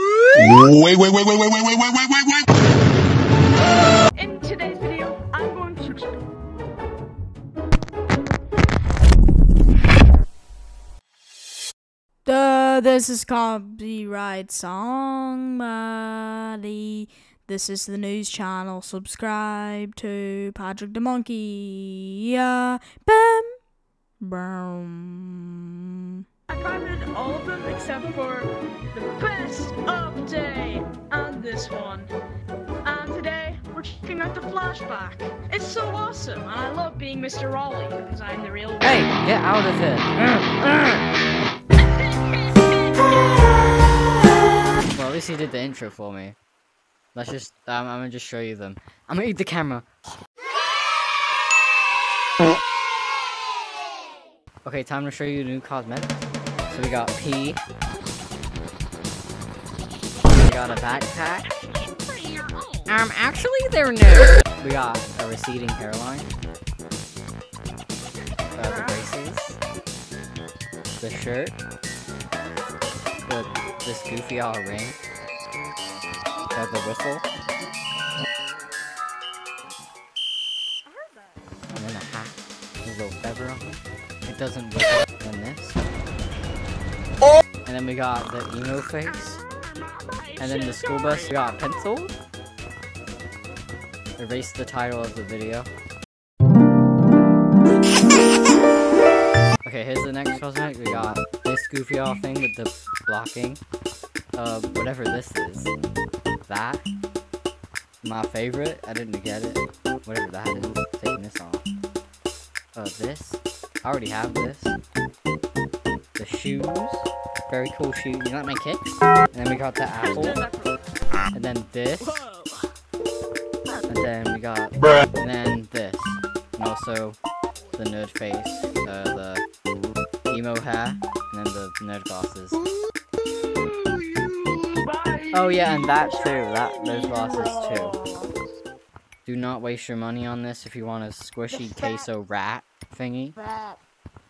Wait, wait, wait, wait, wait, wait, wait, wait, wait, wait, wait. in today's video, I'm going to Duh, this is copyright song, buddy. This is the news channel. Subscribe to Patrick the Monkey. Yeah, bam, boom. All of them except for the best update and this one. And today, we're checking out the flashback. It's so awesome, and I love being Mr. Ollie because I'm the real Hey, get out of here! well, at least he did the intro for me. Let's just, um, I'm gonna just show you them. I'm gonna eat the camera. Okay, time to show you the new cosmetics. So we got P. We got a backpack. Um, actually they're new. We got a receding hairline. Uh, the braces. The shirt. The, this goofy all ring. Uh, the whistle. And then a hat. With a little feather on it. It doesn't. And then this. And then we got the emo face. And then the school bus we got pencil. Erase the title of the video. Okay, here's the next cosmetic. We got this goofy all thing with the blocking. Uh, whatever this is. That. My favorite. I didn't get it. Whatever that is. Taking this off. Uh, this. I already have this. The shoes. Very cool shoe. You like my kicks? And then we got the apple. And then this. And then we got. And then this. And also the nerd face. Uh, the emo hair. And then the nerd glasses. Oh yeah, and that too. That those glasses too. Do not waste your money on this if you want a squishy queso rat thingy.